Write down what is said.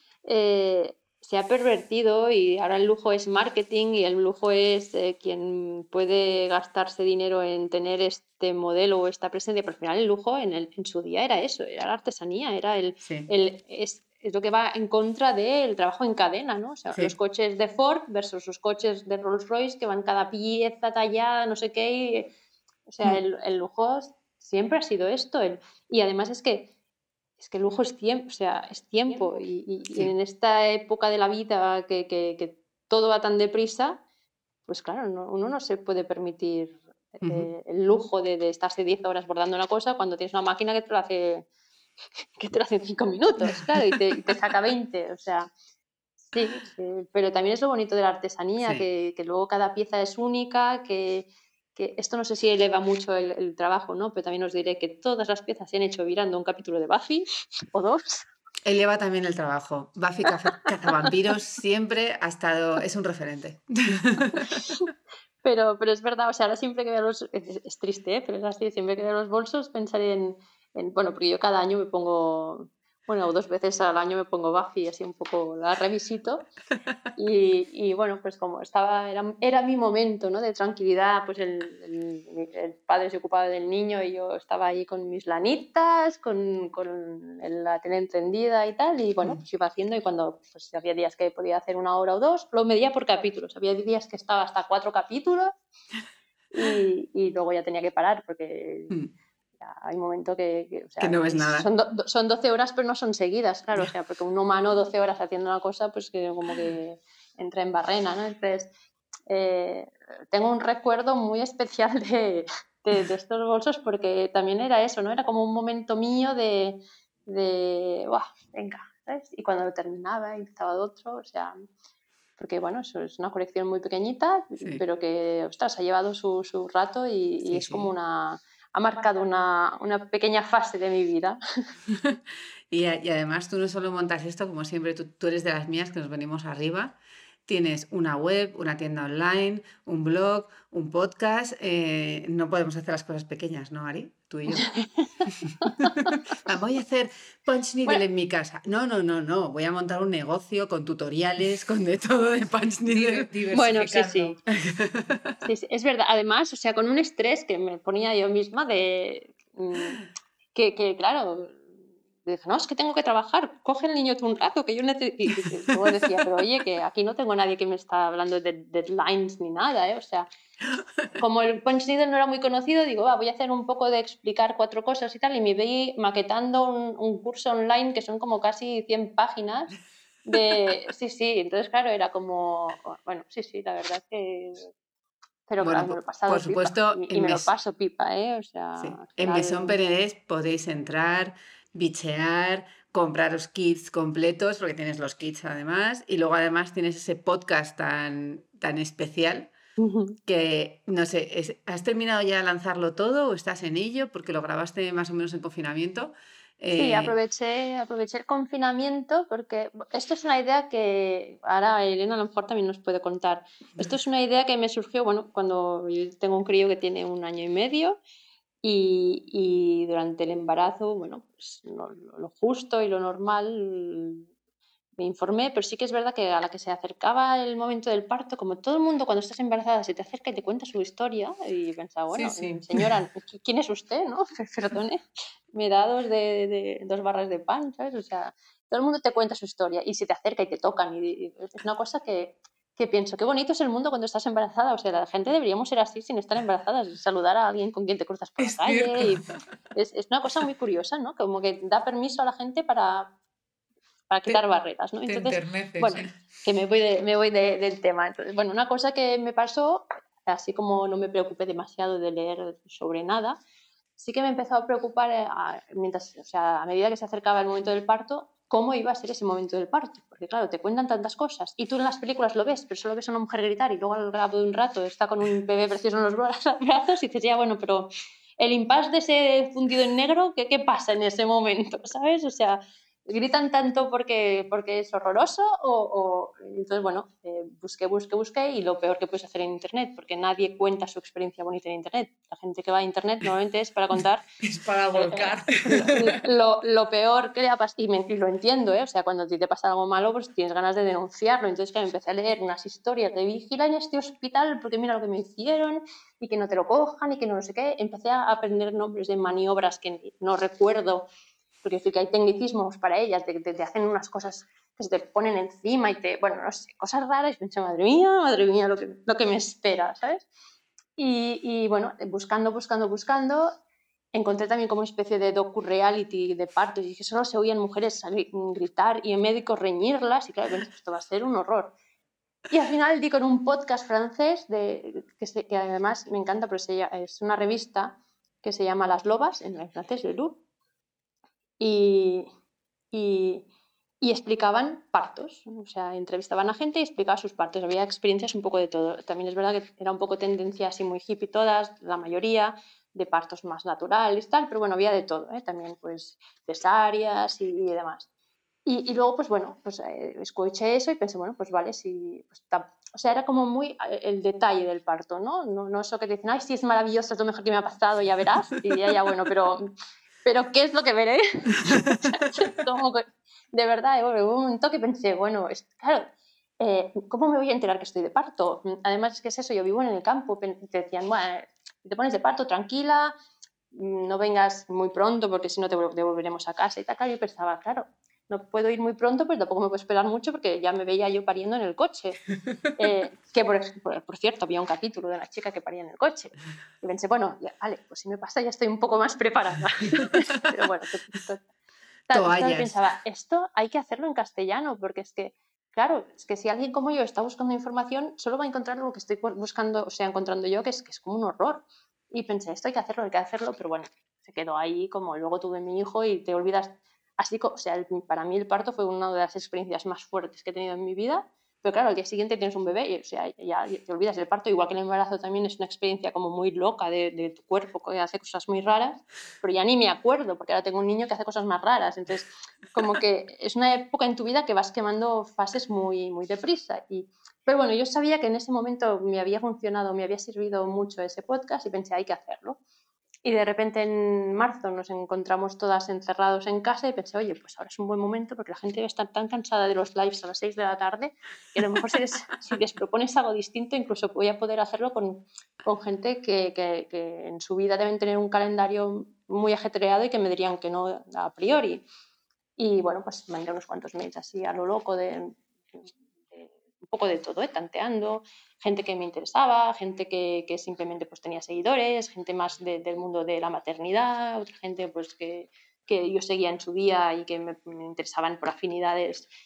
eh, se ha pervertido y ahora el lujo es marketing y el lujo es eh, quien puede gastarse dinero en tener este modelo o esta presencia, pero al final el lujo en, el, en su día era eso, era la artesanía, era el, el es, es, lo que va en contra del trabajo en cadena, ¿no? O sea, los coches de Ford versus los coches de Rolls Royce que van cada pieza tallada, no sé qué, o sea, mm. el, el, lujo siempre ha sido esto, el, y además es que es que el lujo es tiempo, o sea, es tiempo. Y, en esta época de la vida que, que, todo va tan deprisa, pues claro, uno no se puede permitir eh, el lujo de, de, estarse 10 horas bordando una cosa cuando tienes una máquina que te lo hace que te lo hace en 5 minutos, claro, y te, te, saca 20. O sea, sí, pero también es lo bonito de la artesanía, que, que luego cada pieza es única, que esto no sé si eleva mucho el, trabajo, ¿no? Pero también os diré que todas las piezas se han hecho virando un capítulo de Buffy o dos. Eleva también el trabajo. Buffy Cazavampiros siempre ha estado, es un referente. Pero, pero es verdad, o sea, ahora siempre que veo los, es, triste, ¿eh? pero es así, siempre que veo los bolsos pensaré en, en, bueno, porque yo cada año me pongo bueno, dos veces al año me pongo Buffy, así un poco la revisito. Y, y bueno, pues como estaba, era, era, mi momento ¿no? de tranquilidad, pues el, el, padre se ocupaba del niño y yo estaba ahí con mis lanitas, con, con la tele encendida y tal. Y bueno, pues iba haciendo y cuando pues, había días que podía hacer una hora o dos, lo medía por capítulos. Había días que estaba hasta cuatro capítulos y, y luego ya tenía que parar porque... Hmm hay un momento que, no ves nada. Son, son 12 horas, pero no son seguidas, claro, o sea, porque un humano 12 horas haciendo una cosa, pues que como que entra en barrena, ¿no? Entonces, eh, tengo un recuerdo muy especial de, de, estos bolsos porque también era eso, ¿no? Era como un momento mío de, de venga, ¿sabes? Y cuando terminaba, empezaba otro, o sea, porque bueno, eso es una colección muy pequeñita, pero que, ostras, ha llevado su, su rato y, es como una ha marcado una, una pequeña fase de mi vida. y, además tú no solo montas esto, como siempre, tú, tú eres de las mías que nos venimos arriba. Tienes una web, una tienda online, un blog, un podcast. Eh, no podemos hacer las cosas pequeñas, ¿no, Ari? Tú y yo. voy a hacer punch needle en mi casa. No, no, no, no. Voy a montar un negocio con tutoriales, con de todo de punch needle. Bueno, sí, sí. sí, sí. Es verdad. Además, o sea, con un estrés que me ponía yo misma de... Mm, que, que claro, no, es que tengo que trabajar, coge el niño un rato, que yo necesito. Y luego decía, pero oye, que aquí no tengo nadie que me está hablando de deadlines ni nada, ¿eh? O sea, como el punch no era muy conocido, digo, va, voy a hacer un poco de explicar cuatro cosas y tal, y me vi maquetando un, un curso online que son como casi 100 páginas de... Sí, sí, entonces claro, era como... Bueno, sí, sí, la verdad que pero bueno, claro, me lo he pasado por supuesto, pipa. y, me lo paso pipa, ¿eh? O sea, sí. En Mesón Peredes podéis entrar, bichear, compraros kits completos, porque tienes los kits además, y luego además tienes ese podcast tan, tan especial que, no sé, ¿has terminado ya de lanzarlo todo o estás en ello? Porque lo grabaste más o menos en confinamiento. Sí, Eh, aproveché, aproveché el confinamiento porque esto es una idea que ahora Elena a lo mejor también nos puede contar. Esto es una idea que me surgió, bueno, cuando yo tengo un crío que tiene un año y medio y, y durante el embarazo, bueno, pues lo, lo justo y lo normal me informé, pero sí que es verdad que a la que se acercaba el momento del parto, como todo el mundo cuando estás embarazada se te acerca y te cuenta su historia, y pensaba, bueno, sí. señora, ¿quién es usted? ¿no? Perdone, me da dos, de, de- dos barras de pan, ¿sabes? O sea, todo el mundo te cuenta su historia y se te acerca y te tocan, y, y es una cosa que, que pienso, qué bonito es el mundo cuando estás embarazada, o sea, la gente deberíamos ser así sin estar embarazadas, saludar a alguien con quien te cruzas por Es la calle, y es, es una cosa muy curiosa, ¿no? Como que da permiso a la gente para, para Te- quitar barreras, ¿no? Te Entonces, bueno, sí. que me voy, de- me voy de- del tema. Entonces, bueno, una cosa que me pasó, así como no me preocupé demasiado de leer sobre nada, sí que me empezó a preocupar eh, a, mientras, o sea, a medida que se acercaba el momento del parto, cómo iba a ser ese momento del parto. Porque claro, te cuentan tantas cosas y tú en las películas lo ves, pero solo ves a una mujer gritar y luego al cabo de un rato está con un bebé precioso en los bra- brazos y dices, ya, bueno, pero el impasse de ese fundido en negro, ¿qué, qué pasa en ese momento? ¿Sabes? O sea, gritan tanto porque, porque es horroroso o, o- entonces bueno eh, busqué busqué busqué y lo peor que puedes hacer en internet porque nadie cuenta su experiencia bonita en internet la gente que va a internet normalmente es para contar Es para volcar. lo, lo peor que le ha pasado y, me- y lo entiendo ¿eh? o sea cuando a ti te pasa algo malo pues tienes ganas de denunciarlo entonces claro, empecé a leer unas historias de vigila en este hospital porque mira lo que me hicieron y que no te lo cojan y que no sé qué empecé a aprender nombres de maniobras que no recuerdo porque sí que hay tecnicismos para ellas, que te, te hacen unas cosas que se te ponen encima y te, bueno, no sé, cosas raras, y pensé, madre mía, madre mía, lo que, lo que me espera, ¿sabes? Y, y bueno, buscando, buscando, buscando, encontré también como especie de docu-reality de partos, y que solo se oían mujeres gritar y médicos reñirlas, y claro, pensé, esto va a ser un horror. Y al final di con un podcast francés, de, que, se- que además me encanta, pero es una revista que se llama Las Lobas, en francés, Le Loup, y, y, y explicaban partos, o sea, entrevistaban a gente y explicaban sus partos, había experiencias un poco de todo. También es verdad que era un poco tendencia así muy hippie todas, la mayoría, de partos más naturales tal, pero bueno, había de todo, ¿eh? también pues cesáreas y, y demás. Y, y luego, pues bueno, pues eh, escuché eso y pensé, bueno, pues vale, si... Pues, o sea, era como muy eh, el detalle del parto, ¿no? ¿no? No eso que te dicen, ay, sí, es maravilloso, es lo mejor que me ha pasado, ya verás. Y ya, ya, bueno, pero, pero ¿qué es lo que veré? de verdad, eh, hubo un momento que pensé, bueno, claro, eh, ¿cómo me voy a enterar que estoy de parto? Además, es que es eso, yo vivo en el campo, te decían, bueno, te pones de parto tranquila, no vengas muy pronto porque si no te vol- devolveremos a casa y tal. Claro, yo pensaba, claro, no puedo ir muy pronto, pero tampoco me puedo esperar mucho porque ya me veía yo pariendo en el coche. Eh, que por, por- por cierto, había un capítulo de una chica que paría en el coche. Y pensé, bueno, ya, vale, pues si me pasa ya estoy un poco más preparada. pero bueno, to- pensaba, esto hay que hacerlo en castellano porque es que, claro, es que si alguien como yo está buscando información, solo va a encontrar lo que estoy bu- buscando, o sea, encontrando yo, que es, que es como un horror. Y pensé, esto hay que hacerlo, hay que hacerlo, pero bueno, se quedó ahí como luego tuve mi hijo y te olvidas. Así, co- o sea, para mí el parto fue una de las experiencias más fuertes que he tenido en mi vida. Pero claro, al día siguiente tienes un bebé y o sea, ya te olvidas del parto, igual que el embarazo también es una experiencia como muy loca de, de tu cuerpo que hace cosas muy raras, pero ya ni me acuerdo porque ahora tengo un niño que hace cosas más raras. Entonces, como que es una época en tu vida que vas quemando fases muy, muy deprisa. Y, pero bueno, yo sabía que en ese momento me había funcionado, me había servido mucho ese podcast y pensé, hay que hacerlo. Y de repente en marzo nos encontramos todas encerrados en casa y pensé, oye, pues ahora es un buen momento porque la gente debe estar tan cansada de los lives a las 6 de la tarde que a lo mejor si les, si les propones algo distinto, incluso voy a poder hacerlo con, con gente que, que, que en su vida deben tener un calendario muy ajetreado y que me dirían que no a priori. Y bueno, pues mandé unos cuantos mails así a lo loco de, un poco de todo, ¿eh? tanteando, gente que me interesaba, gente que, que simplemente pues tenía seguidores, gente más de- del mundo de la maternidad, otra gente pues que, que yo seguía en su día y que me, me interesaban por afinidades.